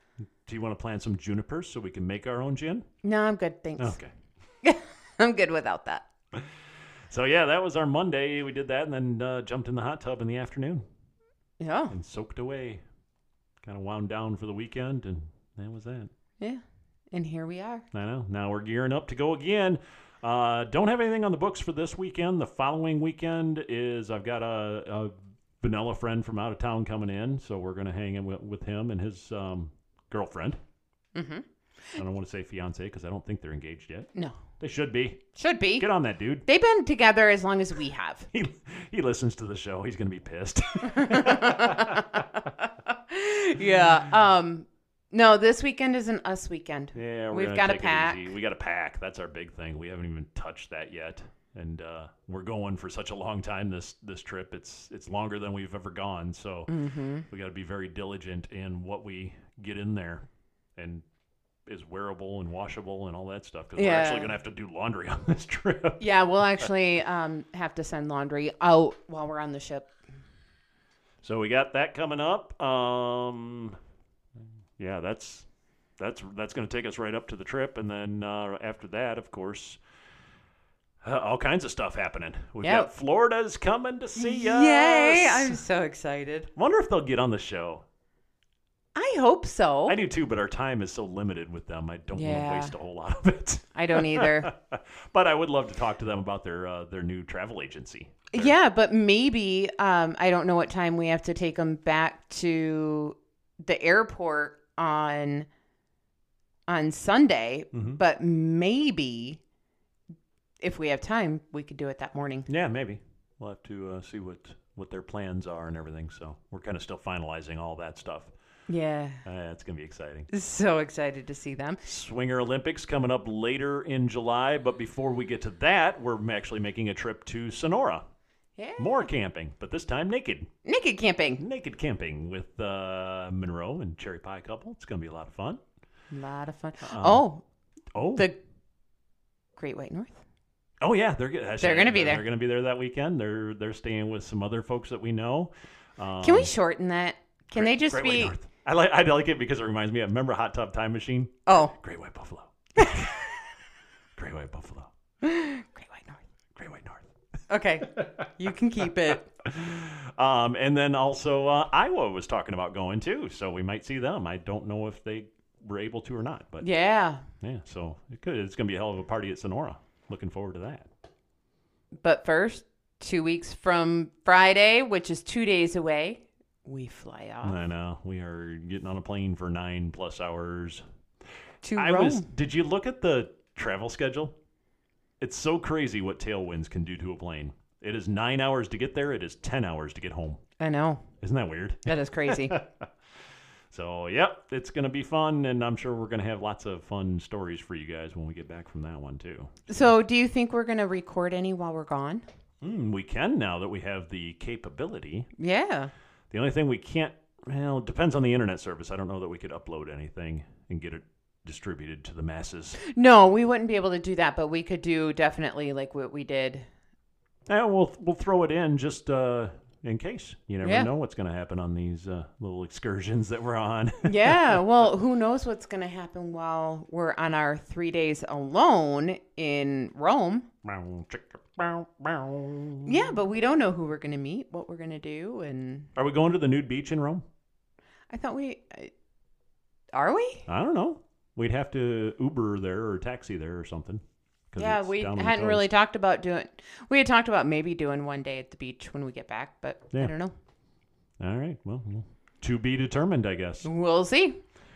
Do you want to plant some junipers so we can make our own gin? No, I'm good. Thanks. Okay. I'm good without that. So yeah, that was our Monday. We did that and then uh, jumped in the hot tub in the afternoon Yeah. and soaked away. Kind of wound down for the weekend, and that was that. Yeah. And here we are. I know. Now we're gearing up to go again. Uh, don't have anything on the books for this weekend. The following weekend is I've got a, a vanilla friend from out of town coming in, so we're going to hang in with, with him and his um, girlfriend. Mhm. I don't want to say fiance because I don't think they're engaged yet. No. They should be. Should be. Get on that, dude. They've been together as long as we have. He, he listens to the show. He's going to be pissed. yeah. Um no, this weekend isn't us weekend. yeah, we're We've gonna gotta take it pack. easy. We got to pack. That's our big thing. We haven't even touched that yet, and uh, we're going for such a long time this this trip. It's it's longer than we've ever gone. So Mm-hmm. we got to be very diligent in what we get in there, and is wearable and washable and all that stuff. Because we're Yeah. actually going to have to do laundry on this trip. Yeah, we'll actually um have to send laundry out while we're on the ship. So we got that coming up. Um, yeah, that's that's that's going to take us right up to the trip, and then uh, after that, of course, uh, all kinds of stuff happening. We've Yep. got Florida's coming to see us. Yay! I'm so excited. Wonder if they'll get on the show. I hope so. I I, do too, but our time is so limited with them. I don't want Oh. Yeah. to waste a whole lot of it. don't either. but I would love to talk to them about their uh, their new travel agency. yeah, but maybe um I don't know what time we have to take them back to the airport on on Sunday, Mhm. but maybe if we have time, we could do it that morning. Yeah, maybe. We'll have to uh, see what what their plans are and everything. So we're kind of still finalizing all that stuff. Yeah. Uh, it's going to be exciting. So excited to see them. Swinger Olympics coming up later in July, but before we get to that, we're actually making a trip to Sonora. Yeah. More camping, but this time naked. Naked camping. Naked camping with uh, Monroe and Cherry Pie couple. It's going to be a lot of fun. A lot of fun. Uh-uh. oh, Oh, the Great White North. Oh yeah, they're good. They're gonna be there. They're going to be there that weekend. They're they're staying with some other folks that we know. Um, Can we shorten that? Can they just Great White be? North. I like I like it because it reminds me. of Remember Hot Tub Time Machine? Oh, Great White Buffalo. Great White Buffalo. Great White North. Great White North. Okay, you can keep it. Um, and then also uh, Iowa was talking about going too, so we might see them. I don't know if they were able to or not, but yeah, Yeah, so it could. It's going to be a hell of a party at Sonora. Looking forward to that. but first, two weeks from Friday, which is two days away, we fly off I know uh, we are getting on a plane for nine plus hours. to I Rome. was. Did you look at the travel schedule? It's so crazy what tailwinds can do to a plane. It is nine hours to get there. It is ten hours to get home. I know Isn't that weird? that is crazy. So, yep, it's going to be fun, and I'm sure we're going to have lots of fun stories for you guys when we get back from that one too. so, do you think we're gonna record any while we're gone? Hmm, we can now that we have the capability. Yeah. The only thing we can't, well, it depends on the internet service. I don't know that we could upload anything and get it distributed to the masses. No, we wouldn't be able to do that, but we could do definitely like what we did. Yeah, we'll we'll throw it in just uh, in case. You never Yeah. know what's going to happen on these uh, little excursions that we're on. Yeah. Well, who knows what's gonna happen while we're on our three days alone in Rome. Bow, chicka, bow, bow. Yeah, but we don't know who we're going to meet, what we're going to do, and Are we going to the nude beach in Rome? I thought we I, are we? I don't know. We'd have to Uber there or taxi there or something. 'cause Yeah, it's we down on the hadn't coast. really talked about doing. We had talked about maybe doing one day at the beach when we get back, but Yeah. I don't know. All right. Well, well, to be determined, I guess. We'll see.